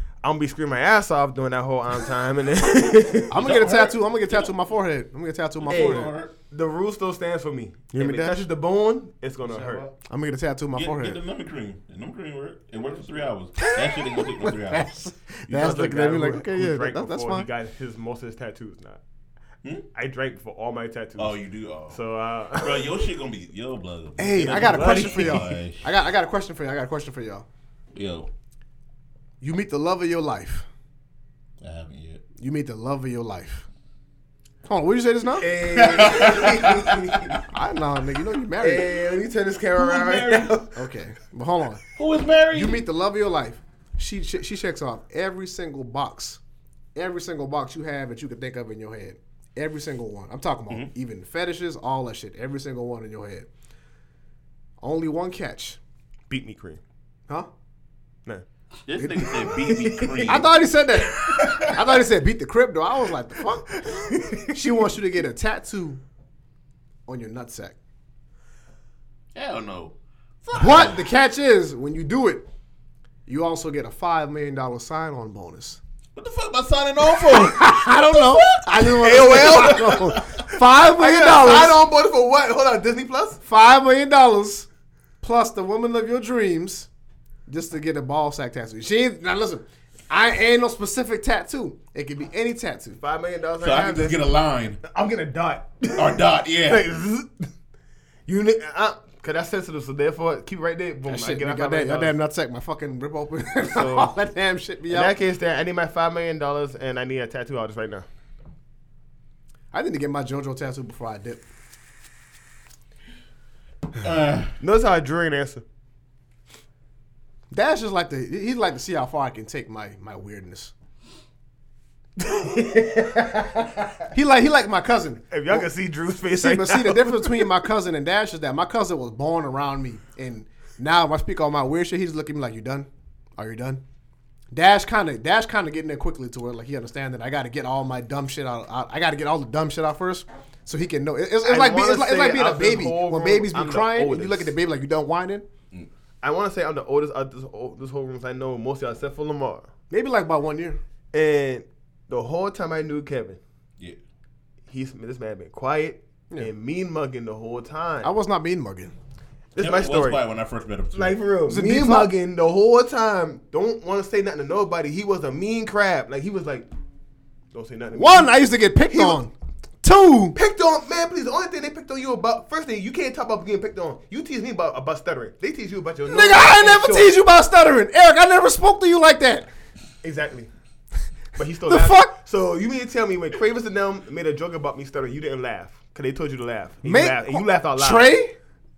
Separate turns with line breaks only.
I'm gonna be screaming my ass off during that whole on time and then.
I'm gonna get a
Don't hurt.
tattoo. I'm gonna get a tattoo on my forehead. I'm gonna get a tattoo on my
Hey,
forehead.
the rule still stands for me.
You hear
if
me,
it
Dash?
touches the bone, it's gonna hurt.
I'm gonna get a tattoo on my
Get, get
forehead.
the lemon cream. The lemon cream work. It worked for three hours. That shit ain't gonna take no three hours.
That's that's
Because
looking at me
guy
like,
who-
okay,
who
yeah,
drank
that, that's
before,
fine.
He got his most of his tattoos now.
Hmm?
I drank for all my tattoos.
Oh, you do. Oh.
So uh,
Bro, your shit gonna be yo blood.
Hey,
It'll
I got a
be
question for y'all.
blood.
I got I got a question for y'all. I got a question for y'all.
Yo,
You meet the love of your life.
I haven't yet.
You meet the love of your life. Hold on, what did you say this now?
hey,
I know, nigga. You know you married.
hey, let me turn this camera around
married?
right now.
Okay, but hold on.
Who is married?
You meet the love of your life. She she, she checks off every single box, every single box you have that you can think of in your head. Every single one. I'm talking about
Mm-hmm.
even fetishes, all that shit. Every single one in your head. Only one catch,
Beat me, cream.
huh?
Nah.
This nigga said BB cream.
I thought he said that. I thought he said beat the crypto. I was like, the fuck. she wants you to get a tattoo on your nutsack.
Hell no.
But the catch is when you do it, you also get a five million dollar sign on bonus.
What the fuck am I signing on for?
I don't know. I just want AOL. Five million
I
dollars.
on board for what? Hold on, Disney Plus.
Five million dollars plus the woman of your dreams, just to get a ball sack tattoo. She ain't, now listen. I ain't no specific tattoo. It could be any tattoo.
Five million dollars.
so I can just get a line
I'm gonna dot.
or dot. Yeah.
you, ni- uh, cause that's sensitive. So therefore, keep right there. Boom.
That
I
shit,
get my
nigga,
five
that, that
million
damn
dollars.
nutsack, my fucking rip open.
So-
All that damn shit be
In that
out.
case, then I need my five million dollars, and I need a tattoo artist right now.
I need to get my JoJo tattoo before I dip.
Uh,
Notice how I drew an answer.
Dash is like the he'd like to see how far I can take my my weirdness. he like he like my cousin.
If y'all can see Drew's face
See,
right
but see the
now.
difference between my cousin and Dash is that my cousin was born around me, and now if I speak all my weird shit, he's looking at me like, "You done? Are you done?" Dash kind of Dash kind of getting there quickly to where like he understand that I got to get all my dumb shit out. out I got to get all the dumb shit out first, so he can know. It- It's, it's
I
like be,
wanna
it's like, it's like
say
being a
out this
baby
whole
when
room,
babies be
I'm the
crying and you look
oldest.
at the baby like you done whining.
I want to say I'm the oldest out this whole, this whole room. 'cause I know most of y'all except for Lamar.
Maybe like about one year.
And the whole time I knew Kevin,
yeah.
he's this man been quiet and mean mugging the whole time.
I was not mean mugging.
this is
That
my
was
story.
why when I first met him. Too.
Like for real,
a
mean
deep
mugging the whole time. Don't want to say nothing to nobody. He was a mean crab. Like he was like, don't say nothing. to me."
One, I used to get picked
He was-
on. Two,
picked on, man. Please, the only thing they picked on you about first thing you can't talk about getting picked on. You tease me about about stuttering. They teach you about your
nigga, I never teased you about stuttering, Eric. I never spoke to you like that.
Exactly. But he still
The
laughed.
fuck?
So you mean to tell me when Cravers and them made a joke about me stuttering, you didn't laugh because they told you to laugh. And You
Man,
laughed, and you laughed out loud.
Trey?